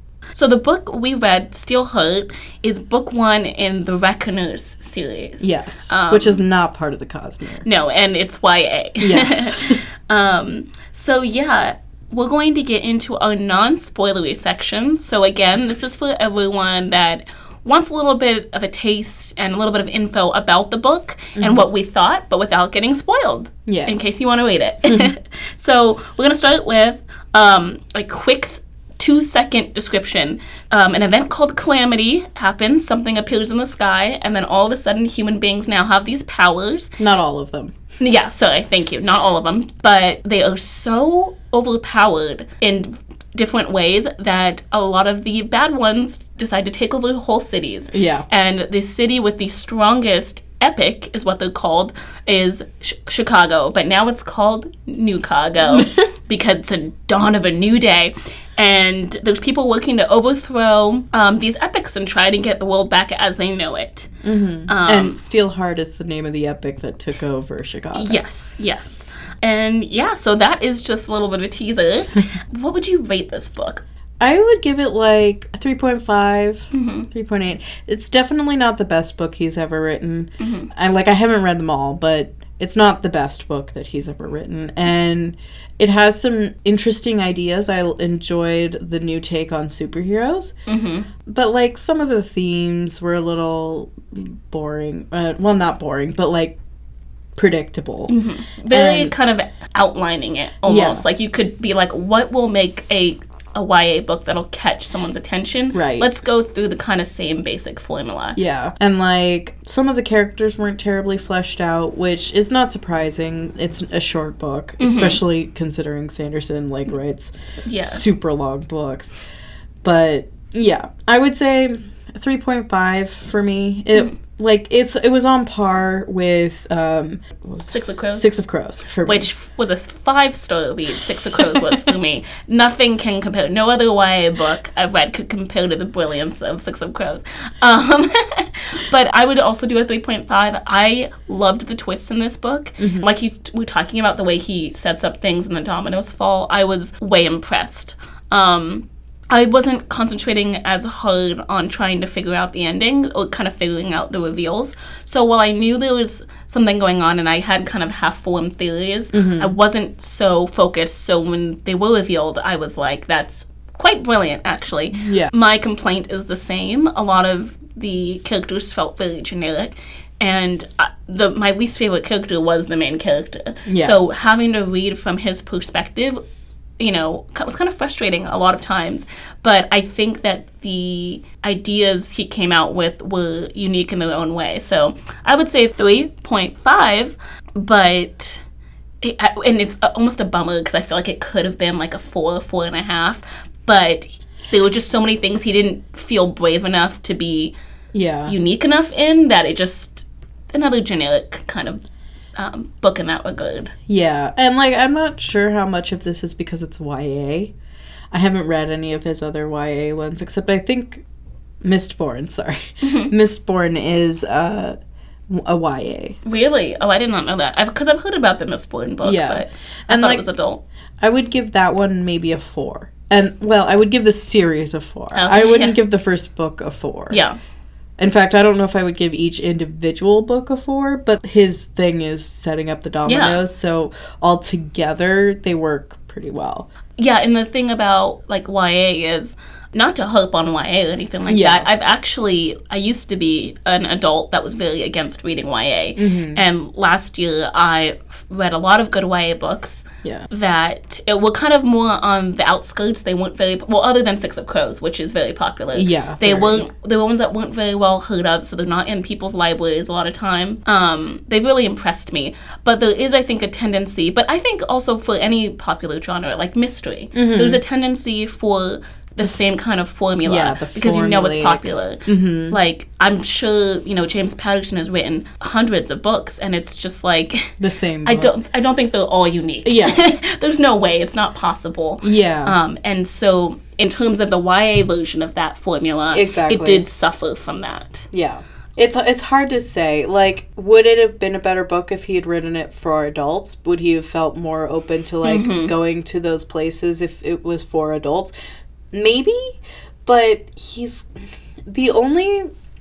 So the book we read, Steelheart, is book one in the Reckoners series. Yes, Um, which is not part of the Cosmere. No, and it's YA. Yes. um, so yeah, we're going to get into our non-spoilery section. So again, this is for everyone that wants a little bit of a taste and a little bit of info about the book and what we thought, but without getting spoiled. Yeah. In case you want to read it. so we're gonna start with um, a quick s- two second description. Um, an event called calamity happens. Something appears in the sky, and then all of a sudden, human beings now have these powers. Not all of them. Yeah, sorry, thank you. Not all of them, but they are so overpowered in different ways that a lot of the bad ones decide to take over whole cities. Yeah. And the city with the strongest epic is what they're called is sh- Chicago, but now it's called New Chicago because it's a dawn of a new day. And there's people working to overthrow um, these epics and try to get the world back as they know it. Um, Mm-hmm. and Steelheart is the name of the epic that took over Chicago. Yes, yes. And yeah, so that is just a little bit of a teaser. what would you rate this book? I would give it like a 3.5, 3.8. It's definitely not the best book he's ever written. I like I haven't read them all, but it's not the best book that he's ever written and it has some interesting ideas. I l- enjoyed the new take on superheroes. But like some of the themes were a little boring. Uh, well, not boring, but like predictable. Very And- kind of outlining it almost. Um, Yeah. Like you could be like, what will make a a YA book that'll catch someone's attention? Right. Let's go through the kind of same basic formula. Yeah. And like some of the characters weren't terribly fleshed out, which is not surprising. It's a short book, especially considering Sanderson like writes Yeah. super long books. But yeah, I would say 3.5 for me. It like it's it was on par with um Six of Crows. Six of Crows for me. which f- was a five star read, Six of Crows was for me. Nothing can compare. No other YA book I've read could compare to the brilliance of Six of Crows. Um, but I would also do a 3.5. I loved the twists in this book. Like you t- were talking about the way he sets up things and the dominoes fall, I was way impressed. Um, I wasn't concentrating as hard on trying to figure out the ending or kind of figuring out the reveals. So while I knew there was something going on and I had kind of half formed theories, Mm-hmm. I wasn't so focused. So when they were revealed, I was like, that's quite brilliant, actually. Yeah. My complaint is the same. A lot of the characters felt very generic. And uh, the my least favorite character was the main character. Yeah. So having to read from his perspective you know, it was kind of frustrating a lot of times. But I think that the ideas he came out with were unique in their own way. So I would say 3.5, but. It, I- and it's a- almost a bummer because I feel like it could have been like a four, four and a half, but there were just so many things he didn't feel brave enough to be yeah. unique enough in that it just another generic kind of um, book in that regard. Yeah, and like I'm not sure how much of this is because it's YA. I haven't read any of his other YA ones except I think Mistborn, sorry. Mm-hmm. Mistborn is uh, a YA. Really? Oh, I did not know that. I've because I've heard about the Miss Born book, Yeah. but I And, thought like- it was adult. I would give that one maybe a 4. And well, I would give the series a 4. I wouldn't Oh, yeah. give the first book a 4. Yeah, In fact, I don't know if I would give each individual book a four, but his thing is setting up the dominoes, so altogether they work pretty well. yeah. And the thing about like YA is not to harp on YA or anything like Yeah. that. I've actually I used to be an adult that was very against reading YA, Mm-hmm. and last year I f- read a lot of good YA books. Yeah. That it were kind of more on the outskirts. They weren't very well, other than Six of Crows, which is very popular. Yeah, they very. weren't. They were ones that weren't very well heard of, so they're not in people's libraries a lot of time. Um, they've really impressed me, but there is, I think, a tendency. But I think also for any popular genre like mystery, Mm-hmm. there's a tendency for the same kind of formula Yeah, the because you know it's formulaic. popular. Mm-hmm. Like I'm sure you know James Patterson has written hundreds of books, and it's just like. The same. I book. don't. I don't think they're all unique. Yeah. there's no way. It's not possible. Yeah. Um, and so, in terms of the YA version of that formula, Exactly. it did suffer from that. Yeah. It's it's hard to say. Like, would it have been a better book if he had written it for adults? Would he have felt more open to like going to those places if it was for adults? Maybe, but he's the only